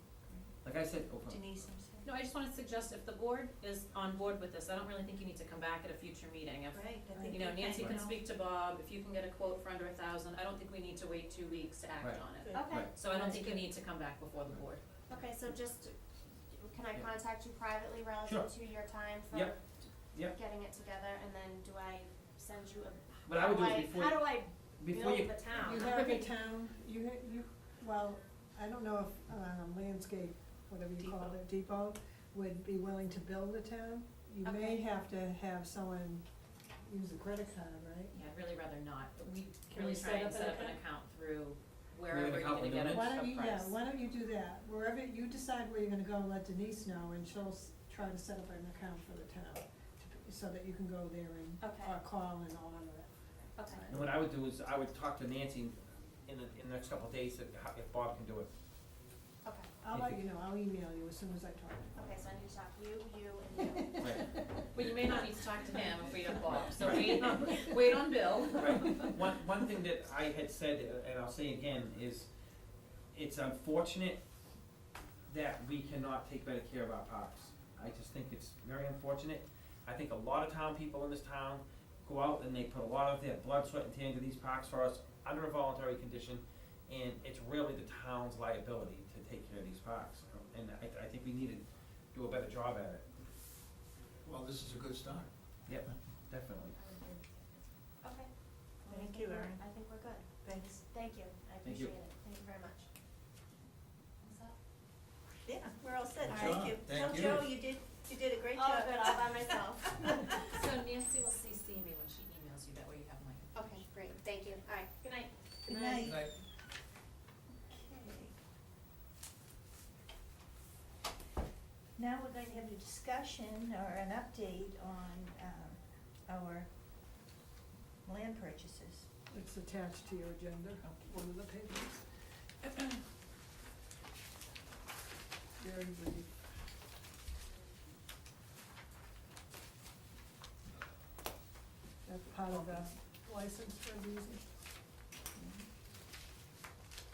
Like I said, oh, Denise, I'm sorry. No, I just wanna suggest if the board is on board with this, I don't really think you need to come back at a future meeting. If, Right, I think you know, we Nancy kinda can know. speak to Bob, if you can get a quote for under a thousand, I don't think we need to wait two weeks to act Right. on it. Good. Okay, Right. So I don't think you need to come back before the board. okay, so just, can I Yeah. contact you privately relative to your time for Yep. Yep. getting it together, and then do I send you a, What I how would do do is I, before how you- do I before you, build the town? you have a town, you, ha- you, well, I don't know if, um, landscape, whatever you call it, depot, would be willing to build a town. You may Okay. have to have someone use a credit card, right? Yeah, I'd really rather not, but we Can really we try set and up set an up an account? account through have an wherever you're account gonna with get a a Lumen? Why price. don't you, yeah, why don't you do that, wherever, you decide where you're gonna go and let Denise know, and she'll s- try to set up an account for the town, to- so that you can go there and, Okay. or call and all of that. Okay, and what I would do is, I would talk to Nancy in the, in the next couple of days, if, how- if Bob can do it. okay, I'll If let you- you know, I'll email you as soon as I talk okay, to so I need to talk you, you, and you. Right. Well, you may not need to talk to him if we don't Bob, so Right. wait on, wait on Bill. Right, one, one thing that I had said, uh, and I'll say again, is it's unfortunate that we cannot take better care of our parks. I just think it's very unfortunate. I think a lot of town people in this town go out and they put a lot of their blood, sweat, and tear into these parks for us under a voluntary condition, and it's really the town's liability to take care of these parks. And I, I think we need to do a better job at it, Well, this is a good start. definitely. Okay. I Thank think you, we're- Erin. I think we're good, Thanks, thank you, I Thank you. appreciate it, thank you very much. Is that- yeah, we're all set, Good thank job. you. Thank Tell Joe you. you did, you did a great job. Oh, good, all by myself. uh, So Nancy will CC me when she emails you, that way you have my. Okay, great, thank you, alright, good night. Good night. Like, Okay. Now we're going to have a discussion or an update on, um, our land purchases. you. It's attached to your agenda, one of the papers. Very brief. That's part of the license for reason.